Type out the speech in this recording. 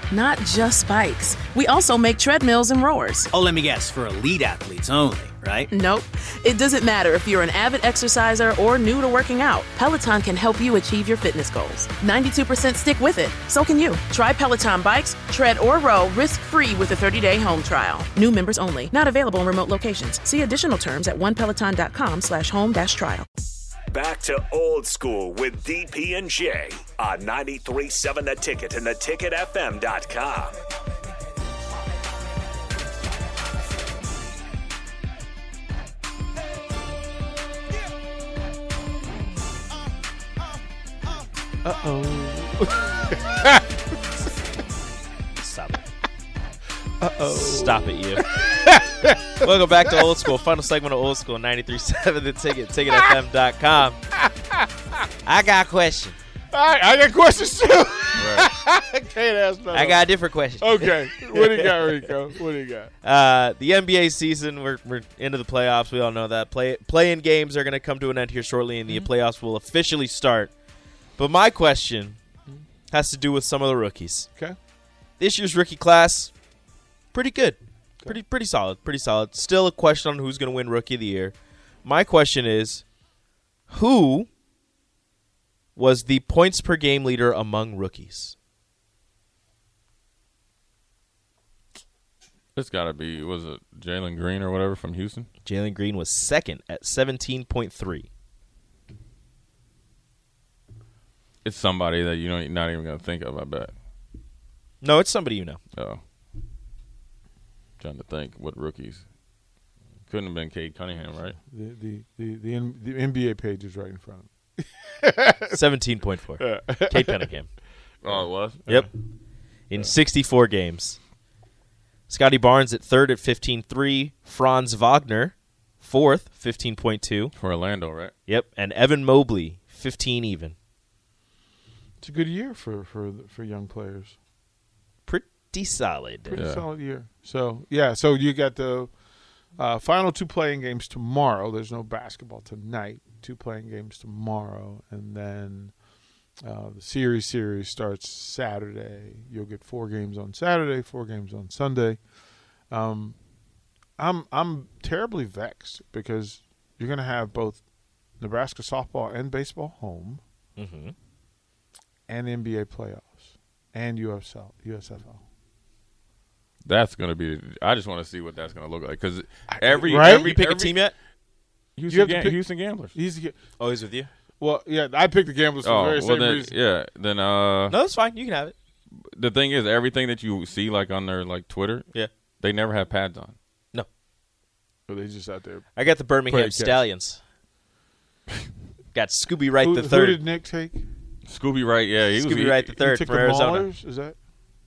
Not just bikes. We also make treadmills and rowers. Oh, let me guess, for elite athletes only, right? Mm. Nope. It doesn't matter if you're an avid exerciser or new to working out. Peloton can help you achieve your fitness goals. 92% stick with it. So can you. Try Peloton bikes, tread, or row risk-free with a 30-day home trial. New members only. Not available in remote locations. See additional terms at onepeloton.com slash home dash trial. Back to old school with DP and J on 93.7 The Ticket and theticketfm.com. Stop it. Uh-oh. Stop it, you. Welcome back to Old School. Final segment of Old School, 93.7 The Ticket, ticketfm.com. I got a question. I, I got questions too. I can't ask no. I got a different question. Okay, what do you got, Rico? What do you got? Uh, the NBA season, we're, we're into the playoffs. We all know that. Play, play-in games are going to come to an end here shortly, and the playoffs will officially start. But my question has to do with some of the rookies. Okay. this year's rookie class, pretty good, pretty pretty solid, pretty solid. Still a question on who's going to win rookie of the year. My question is, who was the points per game leader among rookies? It's got to be. Was it Jalen Green or whatever from Houston? Jalen Green was second at seventeen point three. It's somebody that you know you're not even gonna think of. I bet. No, it's somebody you know. Oh, trying to think what rookies. Couldn't have been Cade Cunningham, right? The the the, the, N- the NBA page is right in front of me. Seventeen point four. Kate Cunningham. Oh, it was. Yep. In 64 games. Scotty Barnes at third at 15.3. Franz Wagner, fourth, 15.2. For Orlando, right? Yep. And Evan Mobley, 15 even. It's a good year for for for young players. Pretty solid. Pretty Yeah. solid year. So yeah, so you got the uh, final two playing games tomorrow. There's no basketball tonight. Two playing games tomorrow, and then uh, the series series starts Saturday. You'll get four games on Saturday, four games on Sunday. Um, I'm I'm terribly vexed because you're going to have both Nebraska softball and baseball home, Mhm. and NBA playoffs, and USL USFL. That's gonna be. I just want to see what that's gonna look like because every right? every You pick a every- team yet? Houston, You have to Gam- pick- Houston Gamblers. He's get- Oh, he's with you? well, yeah. I picked the Gamblers for Oh, the very well same then, reason. yeah. Then uh, No, that's fine. You can have it. the thing is, everything that you see like on their like Twitter, Yeah. they never have pads on. No. But they just out there. I got the Birmingham Pretty good. Stallions. got Scooby Wright who, the who third. did Nick take? Scooby Wright, yeah, he was Scooby he- Wright the third he took from the Arizona. Maulers? Is that